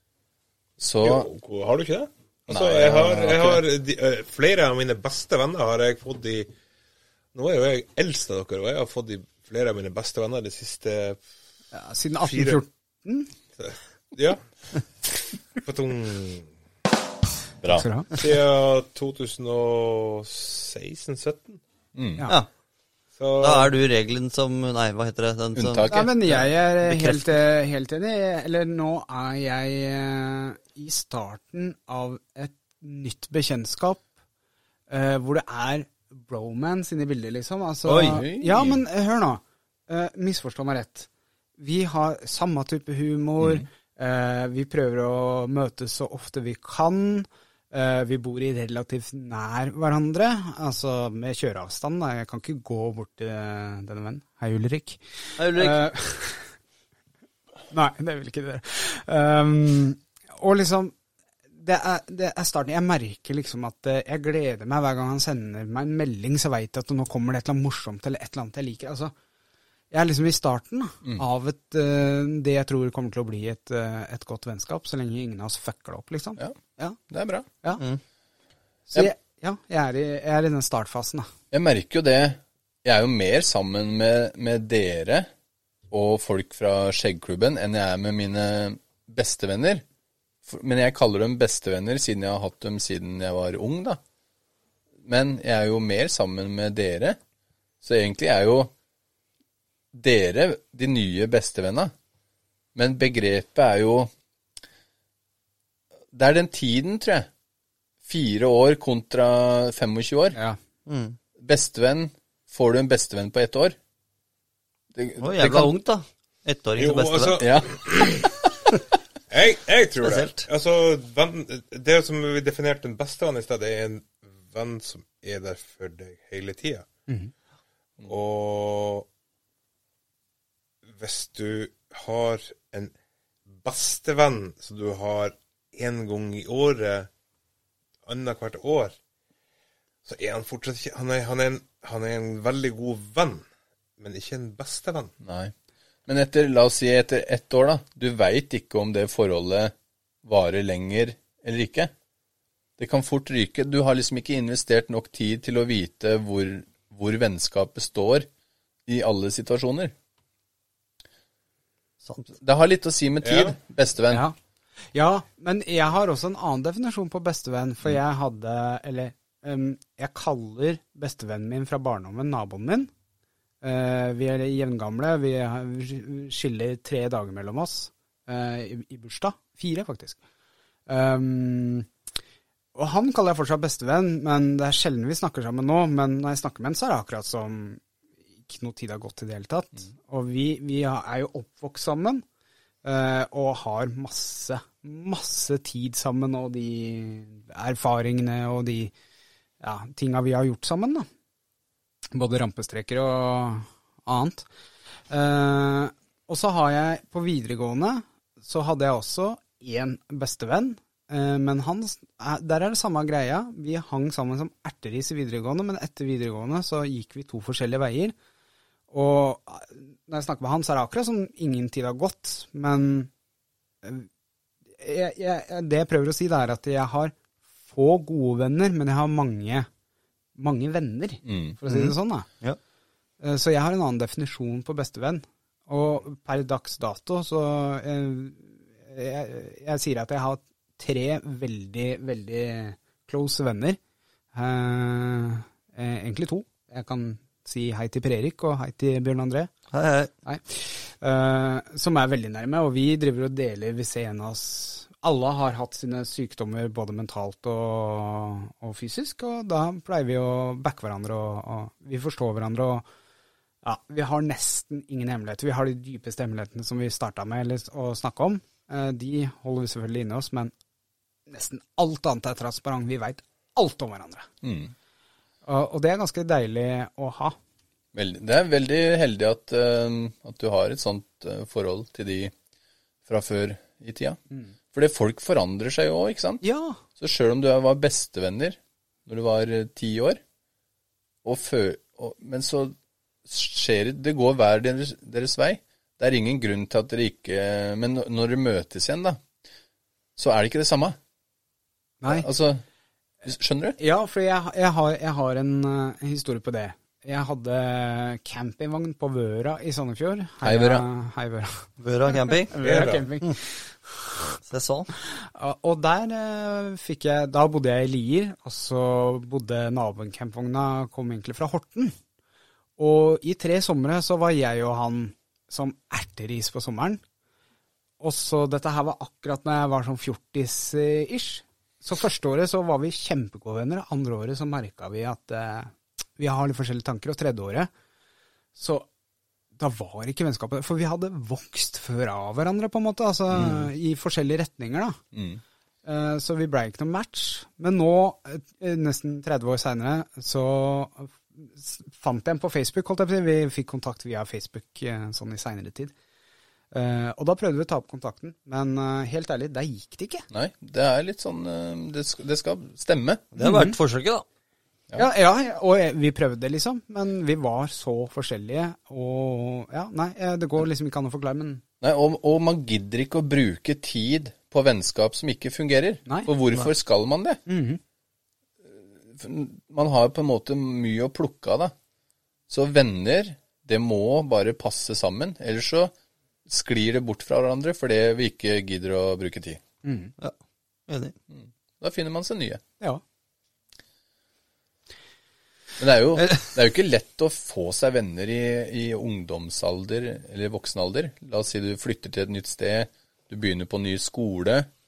Så Jo, har du ikke det? Altså, Nei, jeg har, jeg jeg har har de, eh, flere av mine beste venner har jeg fått i Nå er jo jeg eldst av dere, og jeg har fått i flere av mine beste venner de siste Ja, Siden 1814. Ja. Patung. bra. skal du ha. Siden 2016-2017. Ja. Så Da er du regelen som Nei, hva heter det? Den som, Unntaket. Nei, men jeg er helt, Bekreft. eh, helt enig. Eller nå er jeg eh, i starten av et nytt bekjentskap eh, hvor det er bromance inne i bildet, liksom. Altså, Oi. Ja, men eh, hør nå. Eh, misforstå meg rett. Vi har samme type humor. Eh, vi prøver å møtes så ofte vi kan. Eh, vi bor i relativt nær hverandre, altså med kjøreavstand. Da. Jeg kan ikke gå bort til eh, denne vennen. Hei, Ulrik. Nei, Ulrik. Eh, Nei, det vil ikke dere. Um, og liksom det er, det er starten. Jeg merker liksom at eh, jeg gleder meg hver gang han sender meg en melding, så veit jeg at nå kommer det et eller annet morsomt eller et eller annet jeg liker. Altså, jeg er liksom i starten da, av et, eh, det jeg tror kommer til å bli et, eh, et godt vennskap, så lenge ingen av oss fucker det opp, liksom. Ja. Ja. Det er bra. ja. Mm. Så jeg, ja, jeg er, i, jeg er i den startfasen, da. Jeg merker jo det. Jeg er jo mer sammen med, med dere og folk fra Skjeggklubben enn jeg er med mine bestevenner. For- Men jeg kaller dem bestevenner siden jeg har hatt dem siden jeg var ung, da. Men jeg er jo mer sammen med dere. Så egentlig er jo dere de nye bestevenna. Men begrepet er jo Det er den tiden, tror jeg. Fire år kontra 25 år Ja. Mm. bestevenn Får du en bestevenn på ett år? Det, Å, det jævla ungt, da. Ettåring Jo, til bestevenn. altså, Ja, Jeg, jeg tror Spesielt. det. Altså, venn, det som vi definerte en bestevenn i stedet, er en venn som er der for deg hele tida. Mhm. Og hvis du har en bestevenn som du har én gang i året, annethvert år, så er han fortsatt ikke han er, han, er en, han er en veldig god venn, men ikke en bestevenn. nei. Men etter, la oss si etter ett år, da. Du veit ikke om det forholdet varer lenger eller ikke. Det kan fort ryke. Du har liksom ikke investert nok tid til å vite hvor, hvor vennskapet står i alle situasjoner. Sant. Det har litt å si med tid, Ja. bestevenn. Ja. ja, men jeg har også en annen definisjon på bestevenn, for jeg hadde, eller em, jeg kaller bestevennen min fra barndommen naboen min. Eh, vi er jevngamle, vi har- vi skiller tre dager mellom oss eh, i, i bursdag. Fire, faktisk. Em, og han kaller jeg fortsatt bestevenn, men det er sjelden vi snakker sammen nå. Men når jeg snakker med han, så er det akkurat som ikke noe tid har gått i det hele tatt. Og vi, vi er jo oppvokst sammen. eh, og har masse, masse tid sammen, og de erfaringene og de ja, tinga vi har gjort sammen, da. Både rampestreker og annet. Eh, og så har jeg på videregående så hadde jeg også én bestevenn, eh, men han, eh, der er det samme greia. Vi hang sammen som erteris i videregående, men etter videregående så gikk vi to forskjellige veier. Og eh, når jeg snakker med han, så er det akkurat som ingen tid har gått, men eh, jeg, jeg, det jeg prøver å si, det er at jeg har få gode venner, men jeg har mange, mange venner, for å si det sånn. da. Ja. Eh, Så jeg har en annen definisjon på bestevenn. Og per dags dato så eh, jeg, jeg sier at jeg har tre veldig, veldig close venner. Eh, eh, egentlig to. Jeg kan si hei til Per Erik og hei til Bjørn André. Hei, hei. Nei. Eh, som er veldig nærme, og vi driver og deler hvis en av oss Alle har hatt sine sykdommer både mentalt og, og fysisk, og da pleier vi å backe hverandre, og, og vi forstår hverandre. og ja, Vi har nesten ingen hemmeligheter. Vi har de dypeste hemmelighetene som vi starta med eller, å snakke om. Eh, de holder vi selvfølgelig inni oss, men nesten alt annet er transparent. Vi veit alt om hverandre. Og, og det er ganske deilig å ha. Veldig, det er veldig heldig at, eh, at du har et sånt eh, forhold til de fra før i tida. Fordi folk forandrer seg jo òg, ikke sant? Ja, Så sjøl om du var bestevenner når du var eh, ti år, og før, og, men så skjer det Det går hver deres, deres vei. Det er ingen grunn til at dere ikke Men når- når dere møtes igjen, da, så er det ikke det samme. nei. Altså, skjønner du? Ja, for jeg, jeg, har, jeg har en eh, historie på det. Jeg hadde campingvogn på Vøra i Sandefjord. Hei, Vøra. Hei, Vøra. Børa camping. Vøra camping. Se sånn. Ja, Og der eh, fikk jeg Da bodde jeg i Lier, og så bodde naboen campvogna Kom egentlig fra Horten. Og i tre somre så var jeg og han som erteris på sommeren. Og så dette her var akkurat når jeg var sånn fjortis-ish. Så første året så var vi kjempegode venner. Andre året så merka vi at eh, vi har litt forskjellige tanker. Og tredje året så da var ikke vennskapet For vi hadde vokst fra hverandre, på en måte. Altså i forskjellige retninger, da. Eh, Så vi blei ikke noen match. Men nå, eh, nesten 30 år seinere, så s- fant jeg en på Facebook, holdt jeg på å si. Vi fikk kontakt via Facebook eh, sånn i seinere tid. Eh, Og da prøvde vi å ta opp kontakten, men eh, helt ærlig, der gikk det ikke. Nei, det er litt sånn eh, Det skal, det skal stemme. Det har vært forsøket, da. Ja, ja, og jeg- vi prøvde, liksom, men vi var så forskjellige, og ja, nei, eh, det går liksom ikke an å forklare, men Nei, og, og man gidder ikke å bruke tid på vennskap som ikke fungerer. Nei. Mhm. For hvorfor skal man det? For Man har på en måte mye å plukke av, da. Så venner, det må bare passe sammen. Ellers så sklir det bort fra hverandre fordi vi ikke gidder å bruke tid. Ja. Enig. Da finner man seg nye. ja. Men det er jo, det er jo ikke lett å få seg venner i, i ungdomsalder eller voksen alder. La oss si du flytter til et nytt sted, du begynner på en ny skole.